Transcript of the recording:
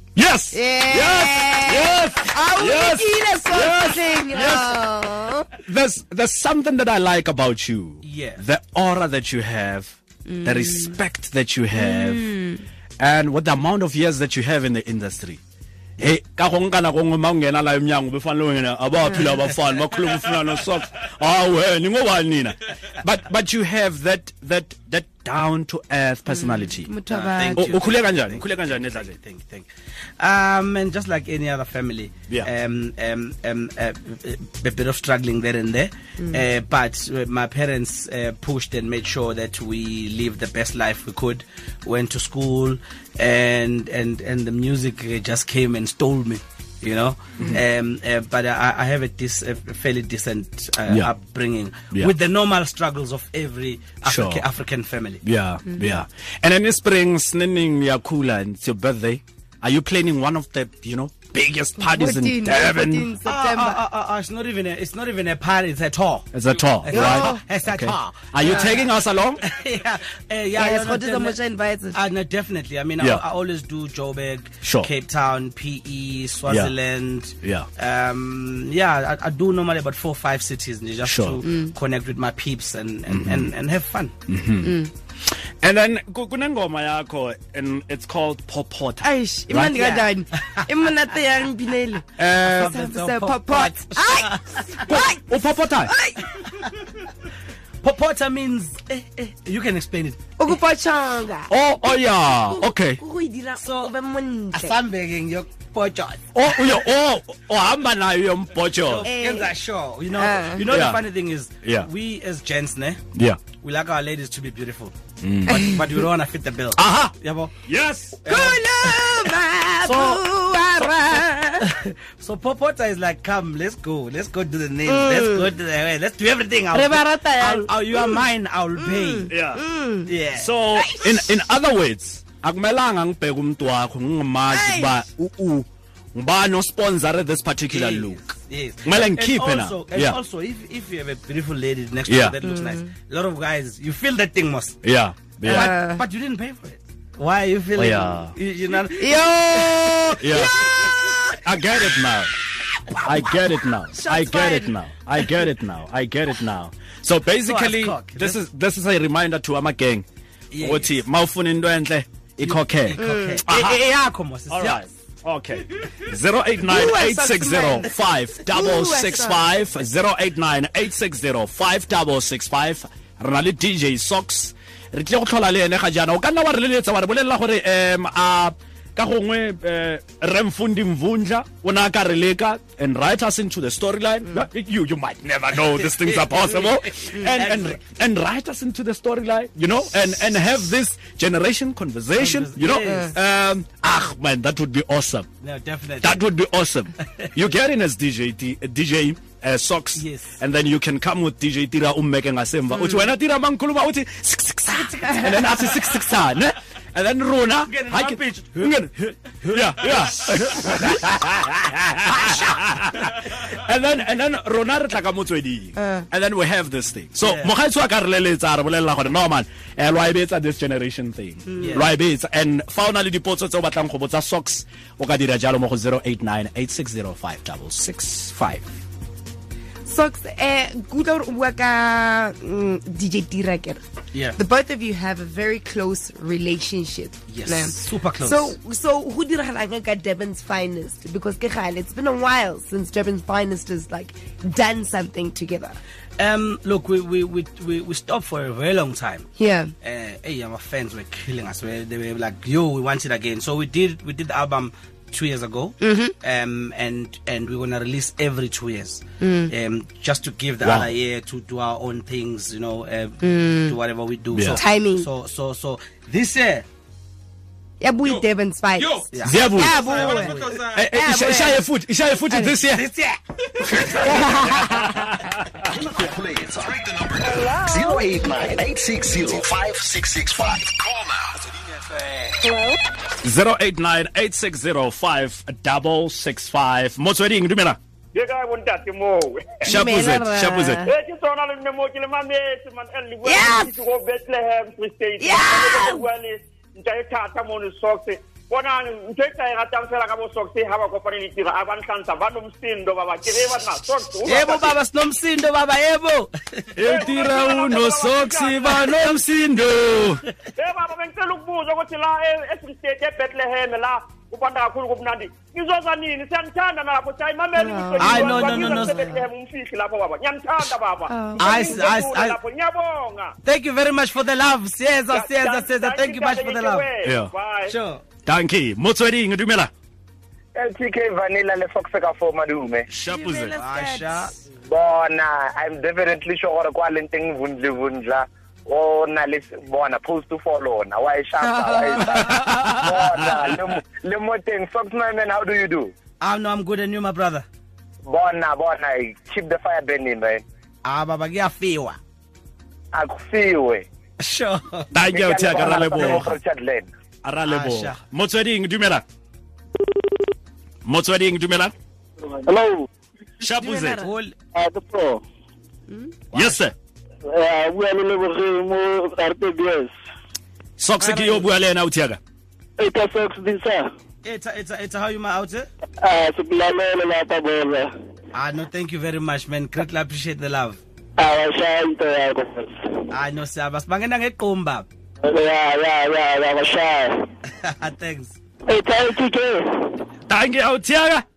yes Yeah. yes Yes. Yes. awunikile Yes. something yes. there's there's something that I like about you. Yeah. The aura that you have, the respect that you have, and what the amount of years that you have in the industry. Hey, ka go nka nako nngwe ma o ngena la emnyango be fane le o ngena, a ba a phela bafana makhulu mfuna no socks ah wena ngobani nina but but you have that that that down to earth personality motho Ah, thank wa O- you. ukhule kanjani ukhule kanjani edlaleni Thank you, thank you. Um, and just like any other family, Yeah. um, um, um, uh, a bit of struggling there and there. Mm. Uh, but uh, my parents uh, pushed and made sure that we lived the best life we could. Went to school, and and and the music uh, just came and stole me. You know, Mm-hmm. um, uh, but I, I have a, dis, a fairly decent uh, Yeah. upbringing Yeah. with the normal struggles of every Africa, Sure. African family. Yeah, Mm-hmm. yeah. And then in spring, Snining Yakula, and it's your birthday. Are you planning one of the, you know, biggest parties 14, in Durban? 14 September. Ah, ah, ah, ah, it's not even a, it's not even a party. It's a tour. It's a tour, It's a right? tour. It's a tour. Are you taking us along? yeah, uh, yeah, ah. Yeah, yeah, yes, no, what is the definitely. Moshe invited? Ah, no, definitely. I mean, Yeah. I, I always do Joburg, Sure. Cape Town, PE, Swaziland. Yeah. Um, yeah, I, I do normally about four or five cities and just Sure. Mm. Mm-hmm. to connect with my peeps and, and, and, and have fun. and then, ku- kunengoma yakho, and it's called Popota. Aish, imandi Right. kanjani? Imunate yangibineli. Uh, Sasa popot. Ay! Ay! Popota. Popota means eh, eh, you can explain it. Ukupochonga. Oh, oh yeah. Okay. Ukuidira So- ube munhle. Asambeking your pochot. Oh, uyo, oh, oh, hamba nayo yompocho. Eh. Things are sure. You know, Ah. you know Yeah. the funny thing is, Yeah. we as gents, ne, Yeah. we like our ladies to be beautiful, Mm. but, but we don't want to fit the bill. Aha. Yabo. Yes. Kuluma buara. So Popota is like, come, let's go, let's go do the nails, Mm. let's go to the hair, let's do everything. I'll, Re ba rata I'll, yang. I'll- you are mine, I'll pay. Yeah. Yeah. Mm. So in in other words, akumelanga ngibheke umuntu wakho ngingamazi Eish. kuba u u ngibani osponsor this particular Yes, look. Yes. Kumele ngikhiphe na. also, and Yeah. also, if if you have a beautiful lady next Yeah. to you that looks nice, a lot of guys, you feel that thing most, Yeah. Yeah. but, but you didn't pay for it. Why are you Oh, feeling? yeah. You, you know. Yo! yeah. I get it now. I get it now. I get it fired. now. I get it now. I get it now. So basically, So as cock, this this- is this is a reminder to ama gang. Yes. Ukuthi mawufuna into enhle ikhokhele. Okay. Aha. Eh, eh, yakho, Moses, All yeah. right. Okay. 089-860-5665. 089-860-5665. re na le dj socks re tle go tlhola le ene ga jaana o ka nna wa re leletsa wa re bolelela gore um a ka gongwe eh, remfundi mvundla o ne a ka re leka and write us into the storyline you, you might never know these things are possible and, and, and write us into the storyline you know and, and have this generation conversation you know Yes. um, ah, man, that would be awesome. No, definitely. That would be awesome. you get in as DJ, T- uh, DJ uh, Socks, Yes. and then you can come with DJ Tira Ummeke Ngasemba. Uthi wena Tira mangikhuluma uthi six six and then after six six ne? And then Rona, Ungene I can- ngapitch. Ungene- yeah, yeah. and then and then Rona re tla ka motsweding. And then we have this thing. So Yeah. mogaetsi wa ka re leletsa re bolelela gore no man, eh lo ibetsa this generation thing. Yeah. Lo ibetsa and fa o na le dipotso tse o batlang go botsa socks o ka dira jalo mo go 0898605665. Socks, eh, kutlwa hore o bua ka mm, DJ Tira kere. Yeah. The both of you have a very close relationship. Yes, ne? super close. So, so who did ka Durban's finest? Because ke kgale, it's been a while since Durban's finest has like done something together. Um, look, we we, we, we we stopped for a very long time. Yeah. Uh, hey, our fans were killing us. We- They were like, "Yo, we want it again." So we did we did the album two years ago, um, and and we're gonna release every two years, um, just to give the Wow. other year to do our own things, you know, uh, do whatever we do. Yeah. So, Timing. So so so this year, Yabuyi Durban's finest. Yeah. Ziyabuya. Yabuya. Eh, eh, isha- Yeah, ishaye futhi, ishaye futhi this year. this year. Let's break the number down. 089 860 5665. Call now. 0898605665 motsweding dumela ke kae bontate moo shapuzet Dumela, ra. Ah. shapuzet e ke tsona le mme mo ke le mametse Yes. manlebo bethlehem free state Yeah. bua le ntae thata mone sox bona ntho e ka e ratang fela ka bo socks ha ba kopane le tiro a ba ntlhantsha ba nomsindo baba ke ge ba na socks o yebo ba- baba sinomsindo baba yebo Eltira E uno soksi banomsindo. Eh, baba bengicela ukubuza ukuthi la e- e-Free State ebethlehem la kubanda kakhulu kubunandi ngizoza nini siyanithanda nalapho siyayimamela Oh. imihlobo Ah. Hayi, yenu. no, no, no, Ngizoza no. eBethlehem, umfihli lapho baba ngiyamthanda baba Oh. Hayi, Ngizwa hayi, ngiyakuzwa hayi. lapho ngiyabonga thank you very much for the love siyeza siyeza Siya- siyeza siya- thank you much for the love siya- Yeah. Bye. sure Dankie. Motsweding dumela. LTK Vanilla le Fox ka for madume. Shapuze. Asha. Bona, I'm definitely sure gore kwa leng teng vundle vundla. O na le bona post to follow na wa e shapa wa e shapa. Bona le mo- le mo teng Fox my man how do you do? Ah no, I'm good and you my brother. Bona bona keep the fire burning man. Ah baba kuyafiwa. Akufiwe. Sure. Dankie o tia ka ra leboga. Richardland. Ra Asha. leboga. Motsweding dumela. Motsweding dumela. Hello, Shapuze. Cool. uh, the pro. Yes sir. Uh, we are living mo RPBS. Soksi ke yo bua le ena o tia ka. It is sex disa. It's it's it's how you ma out eh? Uh, sibulalele lapha bona. Ah no, thank you very much man. Greatly appreciate the love. Ah, Awashaya into yakho. Ah no, siyaba sibangena ngequmba. Ah, Yeah, yeah, yeah, yeah, awashaya. Thanks. It's LTK. Dankie o tia ka.